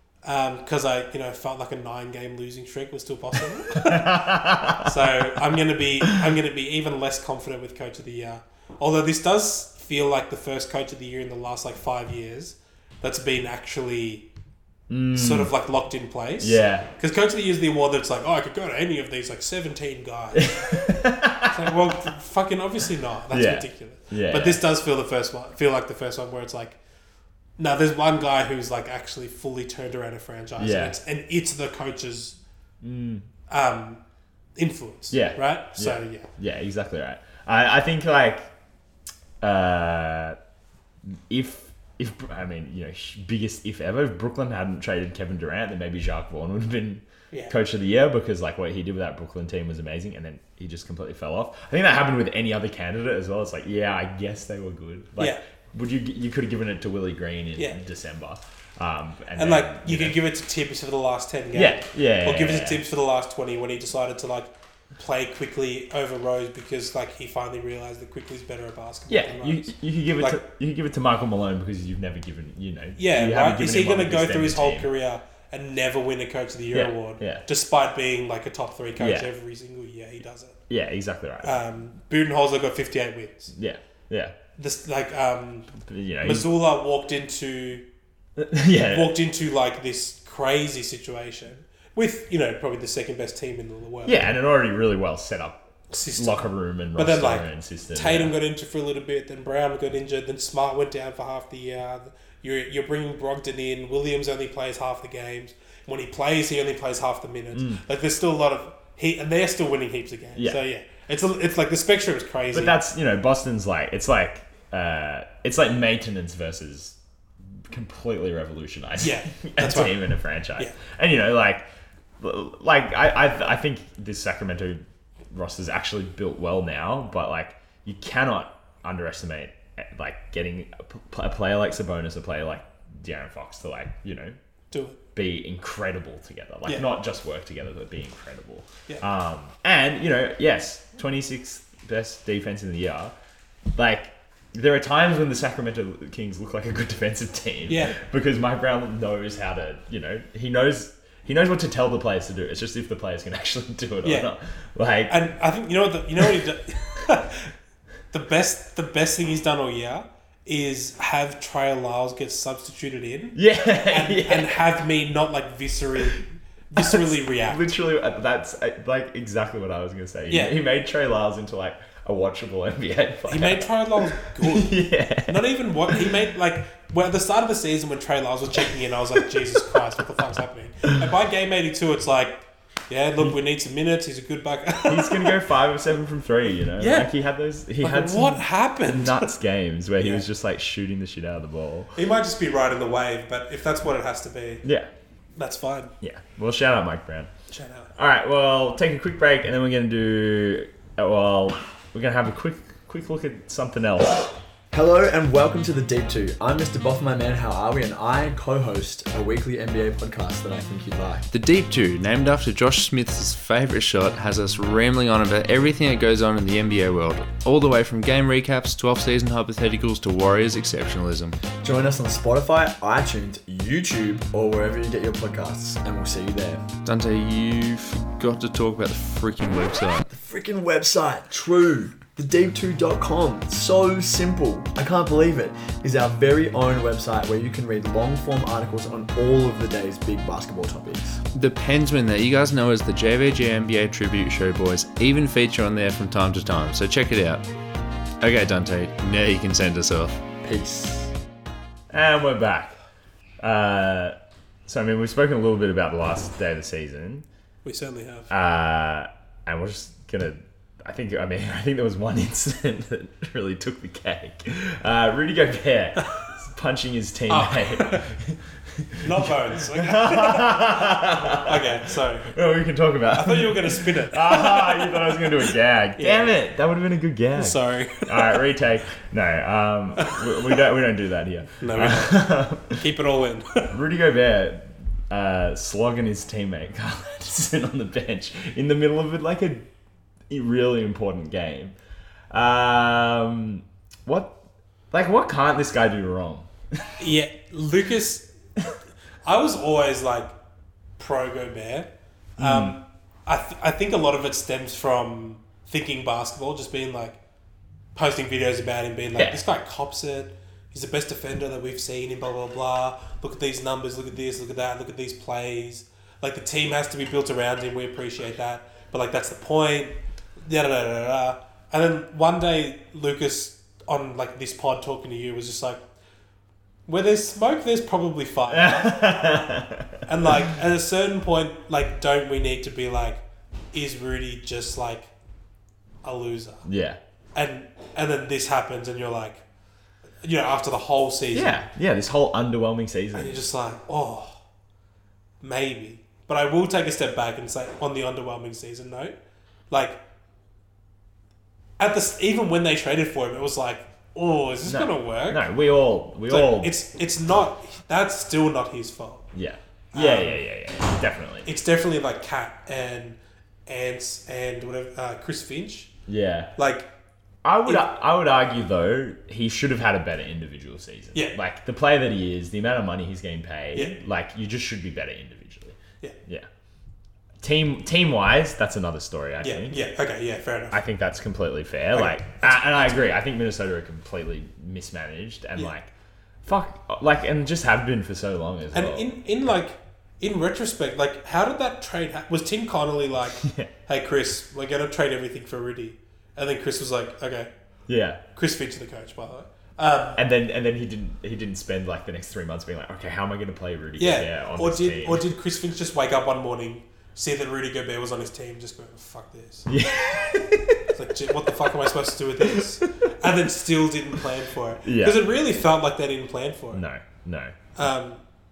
because I, you know, felt like a nine-game losing streak was still possible. so I'm going to be. I'm going to be even less confident with coach of the year. Although this does feel like the first coach of the year in the last like five years that's been actually sort of like locked in place. Yeah. Because coach of the year is the award that's like, oh, I could go to any of these like seventeen guys. It's like, well, f- fucking obviously not. That's Yeah. ridiculous. Yeah, But yeah. this does feel the first one. Feel like the first one where it's like, no, there's one guy who's like actually fully turned around a franchise. Yeah. Mm. And, it's, and it's the coach's um, influence. Yeah. Right. So yeah. Yeah, exactly right. I, I think like uh, if if I mean you know sh- biggest if ever if Brooklyn hadn't traded Kevin Durant, then maybe Jacques Vaughn would have been Yeah. coach of the year because like what he did with that Brooklyn team was amazing, and then he just completely fell off. I think that happened with any other candidate as well. It's like yeah, I guess they were good. Like, Yeah. Would you you could have given it to Willie Green in Yeah. December? Um, and, And then, like you know, could give it to Tibbs for the last ten games. yeah yeah Or give it yeah. to Tibbs for the last twenty when he decided to like play quickly over Rose because like he finally realized that quickly's better at basketball. Yeah, than you, Rose. you could give it Like- to you could give it to Michael Malone because you've never given you know Yeah, you haven't right. given Is he him one going with to go this through his standard whole team. career and never win a Coach of the Year Yeah, award, yeah. despite being like a top three coach Yeah. every single year? He does it. Yeah, exactly right. Um, Budenholzer got fifty eight wins. yeah, yeah, This like um, you know, he's- Missoula walked into yeah, walked into like this crazy situation with you know probably the second best team in the world. yeah, and an already really well set up System. locker room and But roster then, like, and system. Tatum got injured for a little bit, then Brown got injured, then Smart went down for half the year. You're, you're bringing Brogdon in. Williams only plays half the games. When he plays, he only plays half the minutes. Like there's still a lot of he, and they're still winning heaps of games. Mm. Yeah. So yeah, it's a, it's like the spectrum is crazy. But that's you know Boston's like it's like uh, it's like maintenance versus completely revolutionizing Yeah, a that's right. team and a franchise. Yeah. And you know like l- like I, I I think this Sacramento roster's actually built well now, but like you cannot underestimate eh, like getting a, p- a player like Sabonis, a player like De'Aaron Fox to like you know do it. be incredible together. Like Yeah. not just work together, but be incredible. Yeah. Um, and you know, yes, 26th best defense in the year. Like there are times when the Sacramento Kings look like a good defensive team. Yeah. Because Mike Brown knows how to, you know, he knows he knows what to tell the players to do. It's just if the players can actually do it Yeah. or not. Like And I think you know what the, you know what he do- the best the best thing he's done all year is have Trey Lyles get substituted in yeah, and, yeah. and have me not like viscerally viscerally react. Literally, uh, that's uh, like exactly what I was gonna say. He- Yeah. he made Trey Lyles into like a watchable NBA player. He made Trey Lyles good. Not even what he made. Like well, at the start of the season when Trey Lyles was checking in, I was like, Jesus Christ, what the fuck's happening? And by game eighty two, it's like, yeah, look, we need some minutes. He's a good buck. he's gonna go five or seven from three. You know, Yeah. like he had those. He had some what happened? nuts games where he was Yeah. just like shooting the shit out of the ball. He might just be riding the wave, but if that's what it has to be, Yeah, that's fine. yeah. Well, shout out Mike Brown. Shout out. All right, well, take a quick break, and then we're gonna do. uh, Well, we're gonna have a quick, quick look at something else. Hello and welcome to the Deep Two. I'm Mr. Boff, my man. How are we? And I co-host a weekly NBA podcast that I think you'd like. The Deep Two, named after Josh Smith's favourite shot, has us rambling on about everything that goes on in the NBA world, all the way from game recaps to off-season hypotheticals to Warriors exceptionalism. Join us on Spotify, iTunes, YouTube, or wherever you get your podcasts, and we'll see you there. Dante, you forgot to talk about the freaking website. The freaking website, true. TheDeep2.com, so simple. I can't believe it. Is our very own website where you can read long form articles on all of the day's big basketball topics. The Pensmen that you guys know as the JVJ NBA Tribute Show Boys even feature on there from time to time, so check it out. Okay, Dante, now you can send us off. Peace. And we're back. Uh, so I mean, we've spoken a little bit about the last day of the season, We certainly have. uh, and we're just gonna. I think I mean I think there was one incident that really took the cake. Uh, Rudy Gobert punching his Oh. teammate. Not bones. Okay, okay sorry. Oh, we can talk about. I thought you were going to spin it. ah, you thought I was gonna do a gag. Damn it, that would have been a good gag. Sorry. All right, retake. No, um, we, we don't. We don't do that here. No, we don't. Keep it all in. Rudy Gobert uh, uh, slogging his teammate Carl Anderson on the bench in the middle of like a really important game. Um, what, like, what can't this guy do wrong? Yeah, Lucas. I was always like pro Gobert. Um, I, th- I think a lot of it stems from thinking basketball, just being like posting videos about him, being like, Yeah. this guy cops it. He's the best defender that we've seen, and blah, blah, blah. Look at these numbers, look at this, look at that, look at these plays. Like, the team has to be built around him. We appreciate that. But, like, that's the point. Da, da, da, da, da. And then one day, Lucas, on like this pod talking to you, was just like, where there's smoke, there's probably fire. and like at a certain point, like don't we need to be like, is Rudy just like a loser? Yeah. And and then this happens, and you're like, you know, after the whole season, Yeah. Yeah. This whole underwhelming and you're season. just like, oh, maybe. But I will take a step back and say, on the underwhelming season note, like, at this, even when they traded for him, it was like, oh, is this No. gonna work? No, we all, we It's like, all. it's it's not. That's still not his fault. yeah. Um, Yeah, yeah, yeah, yeah. Definitely. It's definitely like Cat and Ants and whatever uh, Chris Finch. Yeah. Like I would I would argue though he should have had a better individual season. Yeah. Like the player that he is, the amount of money he's getting paid. Yeah. Like you just should be better individually. Yeah. Yeah. Team team wise, that's another story. I yeah think. yeah okay yeah fair enough. I think that's completely fair. Like, uh, and I agree. I think Minnesota are completely mismanaged and Yeah. like, fuck, like, and just have been for so long as and well. in in like in retrospect, like how did that trade? Ha- was Tim Connolly like, hey Chris, we're gonna trade everything for Rudy, and then Chris was like, okay, yeah. Chris Finch the coach by the way. Um, And then and then he didn't he didn't spend like the next three months being like, okay, how am I going to play Rudy? yeah, Gobert on or this did team? or did Chris Finch just wake up one morning? See that Rudy Gobert was on his team, just go fuck this. Yeah. It's like, "Gee, what the fuck am I supposed to do with this? And then still didn't plan for it. Yeah. Because it really felt like they didn't plan for it. no, no. Um,